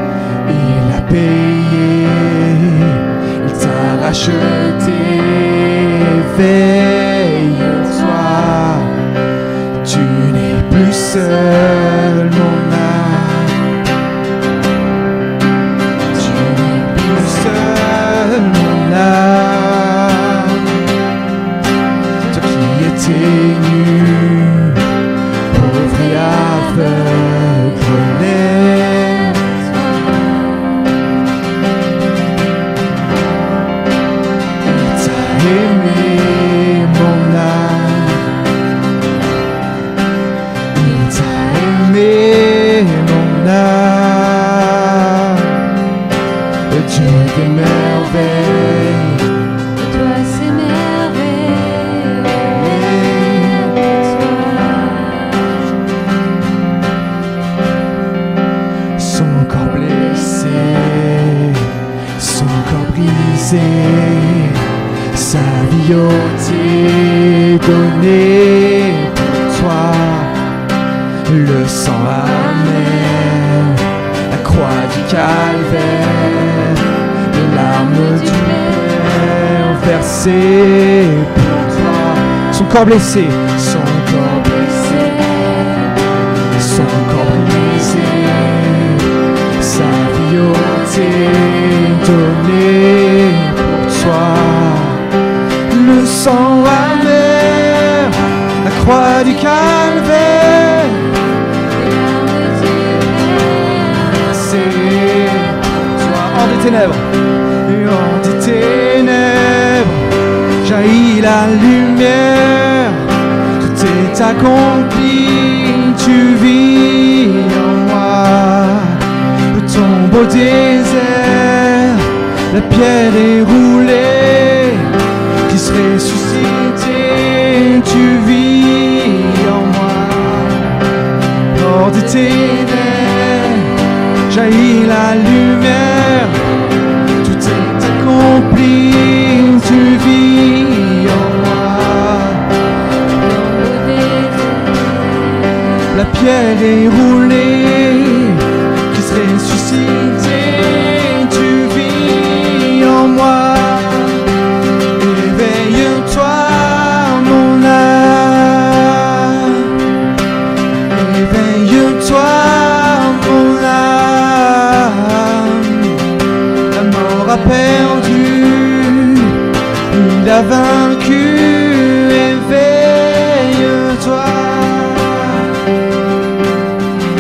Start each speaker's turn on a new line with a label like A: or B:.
A: il a payé, il t'a racheté. Veille-toi, tu n'es plus seul, mon âme. Tu n'es plus seul, mon âme. Toi qui étais nu pauvre et aveugle naît. Il t'a aimé, mon âme. Il t'a aimé, mon âme. Le Dieu des merveilles.
B: Toi s'émerveille,
A: Son corps blessé, son corps brisé, sa vie ôtée, donnée pour toi. Le sang amer, la croix du calvaire, les larmes du Père versées pour toi. Son corps blessé, son corps blessé son corps brisé, sa vie ôtée, donnée pour toi. Le sang amer, la croix du calvaire, c'est pour toi. Hors des ténèbres, hors des jaillit la lumière, tout est accompli, tu vis en moi. Ton beau désert, la pierre est roulée, qui se ressuscité, tu vis en moi. Hors des ténèbres, jaillit la lumière, tout est accompli, tu vis en moi. La pierre est roulée, qui se ressuscité, tu vis en moi. Éveille-toi, mon âme. Éveille-toi, mon âme. La mort a perdu, il a vaincu. Éveille-toi.